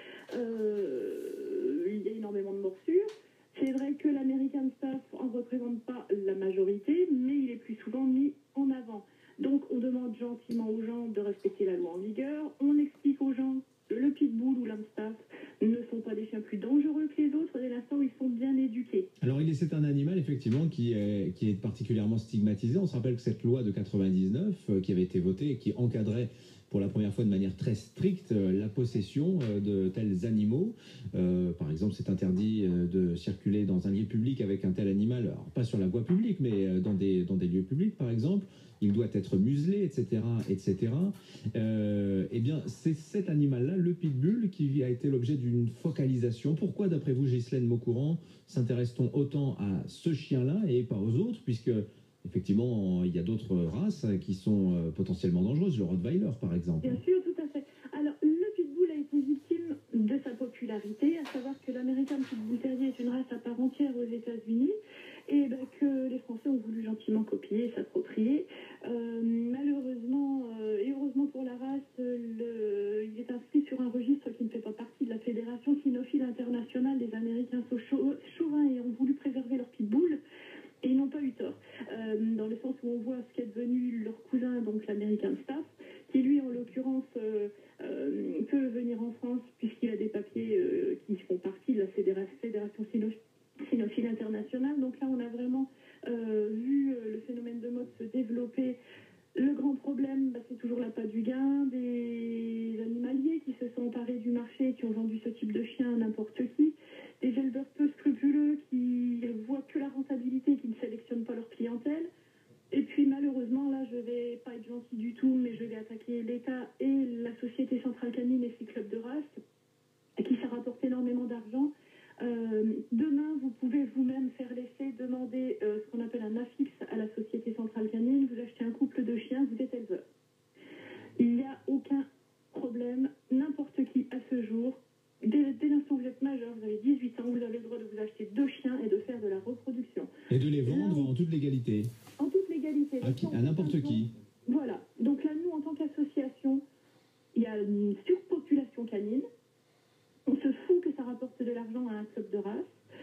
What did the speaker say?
Euh, il y a énormément de morsures. C'est vrai que l'American Staff en représente pas la majorité, mais il est plus souvent mis en avant. Donc on demande gentiment aux gens de respecter la loi en vigueur. On explique aux gens que ou l'amstaff ne sont pas des chiens plus dangereux que les autres dès l'instant où ils sont bien éduqués. Alors, c'est un animal, effectivement, qui est, qui est particulièrement stigmatisé. On se rappelle que cette loi de 99, euh, qui avait été votée et qui encadrait pour la première fois de manière très stricte euh, la possession euh, de tels animaux. Euh, par exemple, c'est interdit de circuler dans un lieu public avec un tel animal, alors pas sur la voie publique, mais dans des, dans des lieux publics, par exemple. Il doit être muselé, etc., etc. Eh bien, c'est cet animal-là, le pitbull, qui a été l'objet d'une focalisation. Pourquoi, d'après vous, Ghislaine Maucourant, s'intéresse-t-on autant à ce chien-là et pas aux autres, puisque effectivement il y a d'autres races qui sont euh, potentiellement dangereuses, le Rottweiler par exemple. Bien sûr, tout à fait. Alors, le pitbull a été victime de sa popularité, à savoir que l'American Pitbull Terrier est une race à part entière aux États-Unis et ben, que les Français ont voulu gentiment copier et s'approprier. Euh, malheureusement, euh, et heureusement pour la race, il est inscrit sur un registre qui ne fait pas partie de la Fédération cynophile internationale des Américains chauvins et ont voulu préserver leur pitbull. Et ils n'ont pas eu tort, Euh, dans le sens où on voit ce qu'est devenu leur cousin, donc l'American Staff, qui lui, en l'occurrence, euh, euh, peut venir en France puisqu'il a des papiers euh, qui font partie de la fédéra- Fédération cyno- cynophile internationale. Donc là, on a vraiment euh, vu euh, le phénomène de mode se développer. Le grand problème, bah, c'est toujours la patte du gain, des animaliers qui se sont emparés du marché et qui ont vendu ce type de chien à n'importe qui, des éleveurs peu scrupuleux qui voient que la rentabilité, qui ne sélectionnent pas leur clientèle. Et puis malheureusement, là, je vais pas être gentil du tout, mais je vais attaquer l'État et la Société Centrale Canine et ses clubs de race, qui ça rapporte énormément d'argent. Euh, demain, vous pouvez vous-même faire l'essai, demander euh, ce qu'on appelle un affixe à la Société Centrale Canine. Vous achetez un couple de chiens, vous êtes éleveur. Il n'y a aucun problème. N'importe qui, à ce jour, dès, dès l'instant où vous êtes majeur, vous avez 18 ans, vous avez le droit de vous acheter deux chiens et de faire de la reproduction. Et de les vendre en toute légalité, En toute légalité. à, qui- à n'importe qui. Voilà. Donc là, nous, en tant qu'association, il y a une surpopulation canine. On se fout que ça rapporte de l'argent à un club de race.